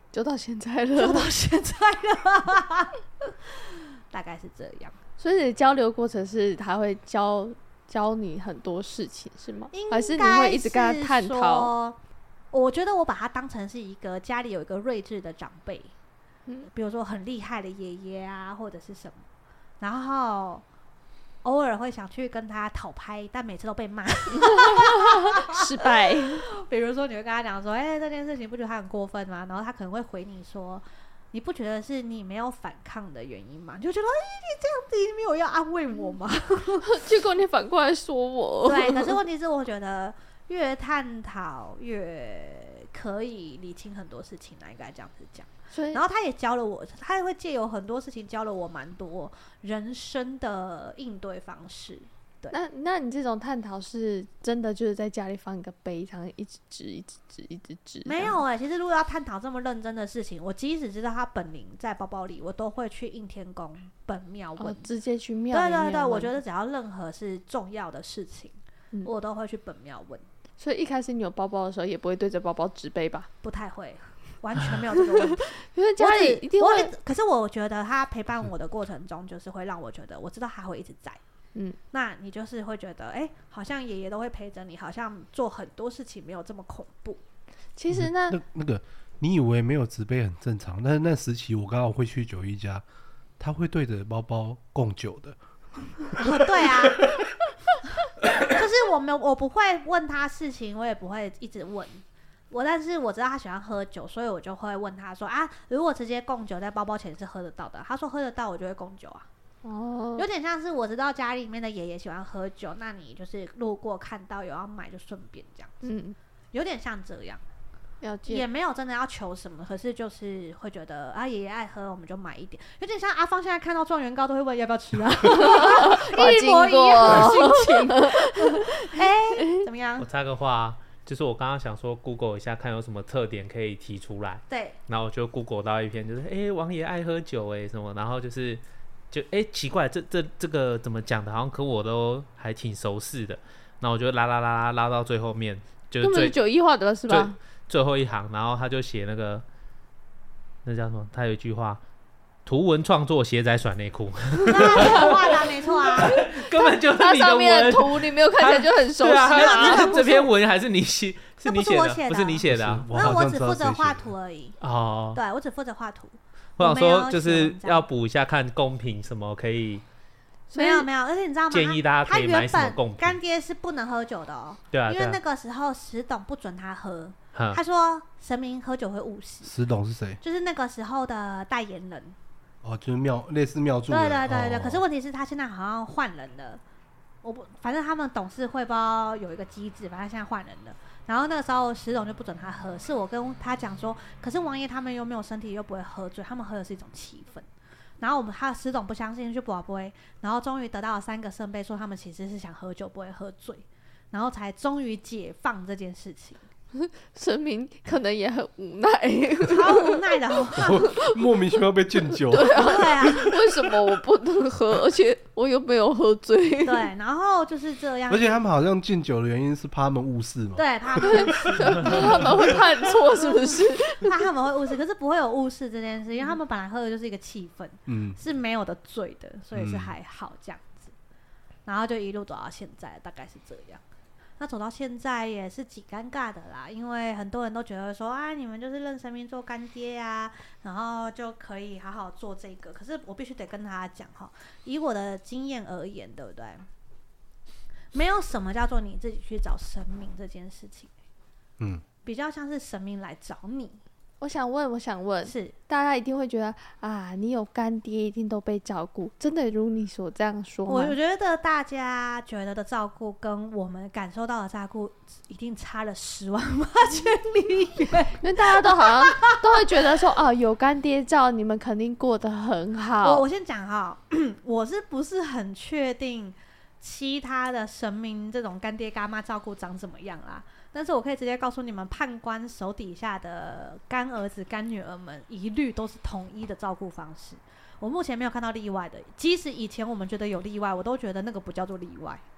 就到现在就了到，现在了，大概是这样。所以你的交流过程是他会教教你很多事情是吗应？还是你该会一直跟他探是讨？说。我觉得我把他当成是一个家里有一个睿智的长辈，嗯比如说很厉害的爷爷啊，或者是什么，然后偶尔会想去跟他讨拍，但每次都被骂。失败， 比如说你会跟他讲说，哎、这件事情不觉得他很过分吗？然后他可能会回你说，你不觉得是你没有反抗的原因吗？你就觉得，哎、你这样子，你没有要安慰我吗？ 结果你反过来说我。对，可是问题是，我觉得越探讨越可以理清很多事情啦，应该这样子讲。所以然后他也教了我，他也会借由很多事情教了我蛮多人生的应对方式。那那你这种探讨是真的就是在家里放一个杯，然后一直指一直指一直指。没有哎、其实如果要探讨这么认真的事情，我即使知道他本灵在包包里，我都会去应天宫本庙哦问。，直接去庙对里啊面问。对对，我觉得只要任何是重要的事情，嗯我都会去本庙问，所以一开始你有包包的时候，也不会对着包包指杯吧？不太会，完全没有这个 问题。因为家里我只一定我会，只可是我觉得他陪伴我的过程中，就是会让我觉得我知道他会一直在。嗯，那你就是会觉得，哎、好像爷爷都会陪着你，好像做很多事情没有这么恐 怖。其实嗯呢，那那个，你以为没有直杯很正常，但是那时期我刚好会去九一家，他会对着包包供酒的。哦对啊， 就是我没有，我不会问他事情，我也不会一直问。我但是我知道他喜欢喝酒，所以我就会问他说啊，如果直接供酒在包包前是喝得到的，他说喝得到，我就会供酒啊。哦，有点像是我知道家里面的爷爷喜欢喝酒，那你就是路过看到有要买就顺便这样，嗯，有点像这样。了也解。没有真的要求什么，可是就是会觉得啊，爷爷爱喝，我们就买一点，有点像阿芳现在看到状元糕都会问要不要吃 啊，哇一模一样的心情。 哎、嗯怎么样我？插个话啊，就是我刚刚想说 Google 一下看有什么特点可以提出来，对， 然后我就 Google 到一篇，就是哎、诶王爷爱喝酒哎、什么，然后就是就哎、诶奇怪，这这这个怎么讲的？好像可我都还挺熟识的。然后我就拉拉拉拉拉到最后面，就是根本最是九一化的了，是吧？最后一行，然后他就写那个那叫什么？他有一句话。图文创作鞋仔甩内裤，那我画的啊没错啊，根本就是它你的上面的文，图你没有看起来就很熟悉对啊，嘛。他 这篇文还是你写，是那不你是写我的，写不的是啊你写的啊、我那好我像只知道负责谁写画的图而已，哦，对我只负责画图，我想我没有说，就写是文章要补一下，看公平什么可以，所以没有没有，而且你知道吗？建议大家他可以买原什么本贡干品，爹是不能喝酒的哦，对啊，因对为那啊，个时候石董不准他喝，哼他说神明喝酒会误事，石董是谁？就是那个时候的代言人。哦，就是庙类似庙祝的。对啊对对对，哦可是问题是他现在好像换人了，我不，反正他们董事会不知道有一个机制，反正现在换人了。然后那个时候石董就不准他喝，是我跟他讲说，可是王爷他们又没有身体，又不会喝醉，他们喝的是一种气氛。然后我们他石董不相信，就不杯，然后终于得到了三个圣杯，说他们其实是想喝酒，不会喝醉，然后才终于解放这件事情，神明可能也很无奈， 超无奈的， 莫名其妙被敬酒， 对啊，为什么我不能喝？而且我又没有喝醉。对，然后就是这样而，且他们好像敬酒的原因是怕他们误事嘛。对，怕他们会判错是不是？怕他们会误事，可是不会有误事这件事，因为他们本来喝的就是一个气氛，嗯，是没有的醉的，所以是嗯还好这样子。然后就一路走到现在，大概是这样。那走到现在也是挺尴尬的啦，因为很多人都觉得说啊，你们就是认神明做干爹啊，然后就可以好好做这个。可是我必须得跟他讲哈，以我的经验而言，对不对？没有什么叫做你自己去找神明这件事情，嗯，比较像是神明来找你，我想问，我想问，是大家一定会觉得啊，你有干爹，一定都被照顾。真的如你所这样说我吗？觉得大家觉得的照顾跟我们感受到的照顾，一定差了十万八千里远。因为大家都好 像都会觉得说，啊，有干爹照，你们肯定过得很我好。我先讲哈， 我是不是很确定其他的神明这种干爹干妈照顾长怎么样啦？但是我可以直接告诉你们，判官手底下的干儿子、干女儿们，一律都是统一的照顾方式。我目前没有看到例外的，即使以前我们觉得有例外，我都觉得那个不叫做例外，